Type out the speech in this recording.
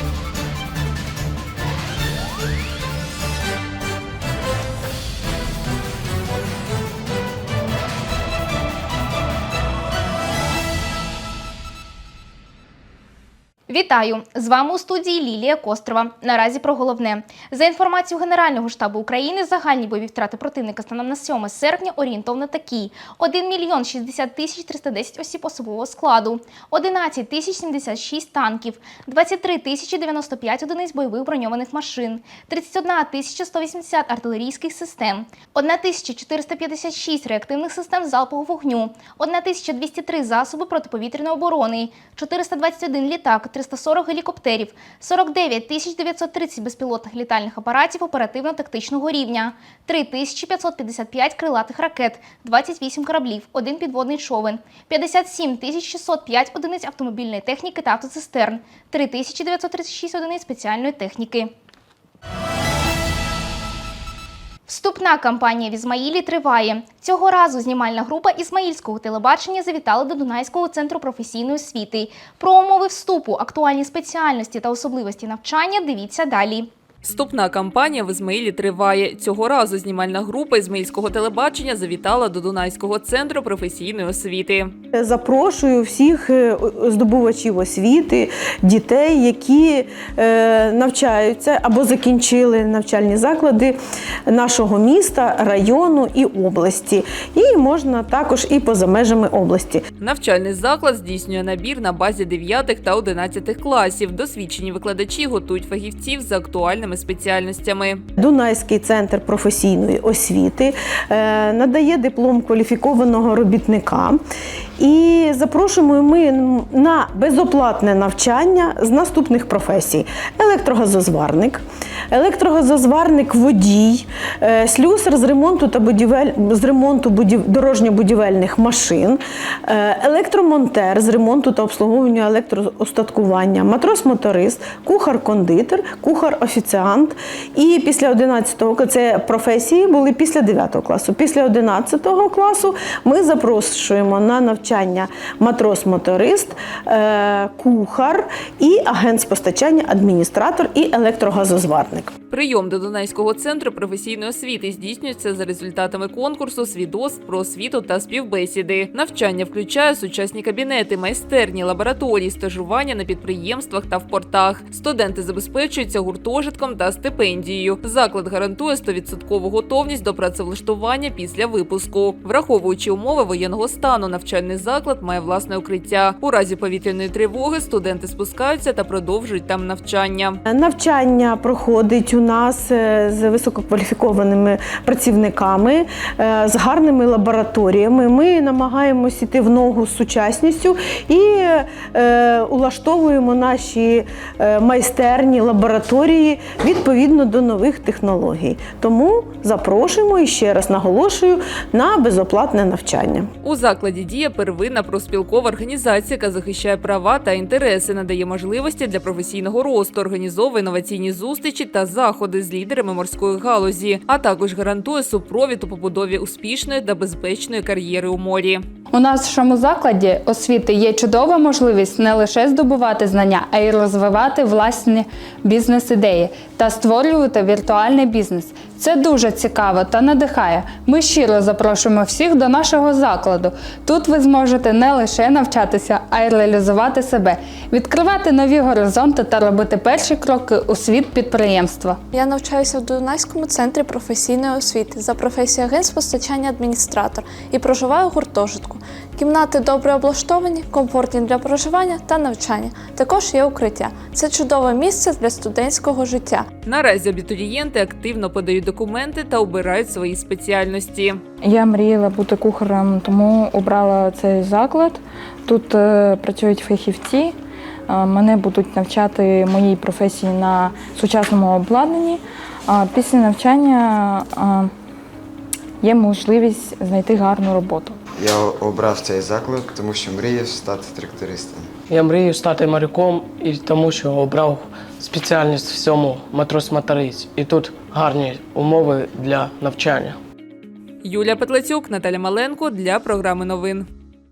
Вітаю! З вами у студії Лілія Кострова. Наразі про головне. За інформацією Генерального штабу України, загальні бойові втрати противника станом на 7 серпня орієнтовно такі: 1 мільйон 60 тисяч 310 осіб особового складу, 11 тисяч 76 танків, 23 тисячі 95 одиниць бойових броньованих машин, 31 тисяча 180 артилерійських систем, 1 тисяча 456 реактивних систем залпового вогню, 1 тисяча 203 засоби протиповітряної оборони, 421 літак, 340 гелікоптерів, 49 тисяч 930 безпілотних літальних апаратів оперативно-тактичного рівня, 3555 крилатих ракет, 28 кораблів, 1 підводний човен, 57 тисяч 605 одиниць автомобільної техніки та автоцистерн, 3936 одиниць спеціальної техніки. Вступна кампанія в Ізмаїлі триває. Цього разу знімальна група Ізмаїльського телебачення завітала до Дунайського центру професійної освіти. Про умови вступу, актуальні спеціальності та особливості навчання дивіться далі. Вступна кампанія в Ізмаїлі триває. Цього разу знімальна група Ізмаїльського телебачення завітала до Дунайського центру професійної освіти. Запрошую всіх е, здобувачів освіти, дітей, які е, навчаються або закінчили навчальні заклади нашого міста, району і області. І можна також і поза межами області. Навчальний заклад здійснює набір на базі 9 та 11 класів. Досвідчені викладачі готують фахівців за актуальними спеціальностями. Дунайський центр професійної освіти е, надає диплом кваліфікованого робітника. І запрошуємо ми на безоплатне навчання з наступних професій: електрогазозварник, електрогазозварник водій, е, слюсар з ремонту та будівель з ремонту будів... дорожньо-будівельних машин, е, електромонтер з ремонту та обслуговування електроостаткування, матрос-моторист, кухар-кондитер, кухар-офіціант. І після 11-го це професії були після 9 класу. Після 11 класу ми запрошуємо на навчання матрос-моторист, е, кухар і агент з постачання, адміністратор і електрогазозварник. Прийом до Дунайського центру професійної освіти здійснюється за результатами конкурсу свідоцтв про освіту та співбесіди. Навчання включає сучасні кабінети, майстерні, лабораторії, стажування на підприємствах та в портах. Студенти забезпечуються гуртожитком та стипендією. Заклад гарантує 100% готовність до працевлаштування після випуску. Враховуючи умови воєнного стану, навчальний заклад має власне укриття. У разі повітряної тривоги студенти спускаються та продовжують там навчання. Навчання проходить у нас е, з висококваліфікованими працівниками, е, з гарними лабораторіями. Ми намагаємося йти в ногу з сучасністю і е, улаштовуємо наші майстерні лабораторії відповідно до нових технологій. Тому запрошуємо і ще раз наголошую на безоплатне навчання. У закладі діє первинна проспілкова організація, яка захищає права та інтереси, надає можливості для професійного росту, організовує інноваційні зустрічі та заходи з лідерами морської галузі, а також гарантує супровід у побудові успішної та безпечної кар'єри у морі. У нашому закладі освіти є чудова можливість не лише здобувати знання, а й розвивати власні бізнес-ідеї та створювати віртуальний бізнес. Це дуже цікаво та надихає. Ми щиро запрошуємо всіх до нашого закладу. Тут ви зможете не лише навчатися, а й реалізувати себе, відкривати нові горизонти та робити перші кроки у світ підприємства. Я навчаюся в Дунайському центрі професійної освіти за професією агент з постачання адміністратор і проживаю у гуртожитку. Кімнати добре облаштовані, комфортні для проживання та навчання. Також є укриття. Це чудове місце для студентського життя. Наразі абітурієнти активно подають документи та обирають свої спеціальності. Я мріяла бути кухарем, тому обрала цей заклад. Тут е, працюють фахівці. е, Мене будуть навчати моїй професії на сучасному обладнанні. А після навчання е, є можливість знайти гарну роботу. Я обрав цей заклад, тому що мріяв стати трактористом. Я мрію стати моряком і тому, що обрав спеціальність в цьому матрос-моторист. І тут гарні умови для навчання. Юлія Петлецюк, Наталя Маленко для програми новин.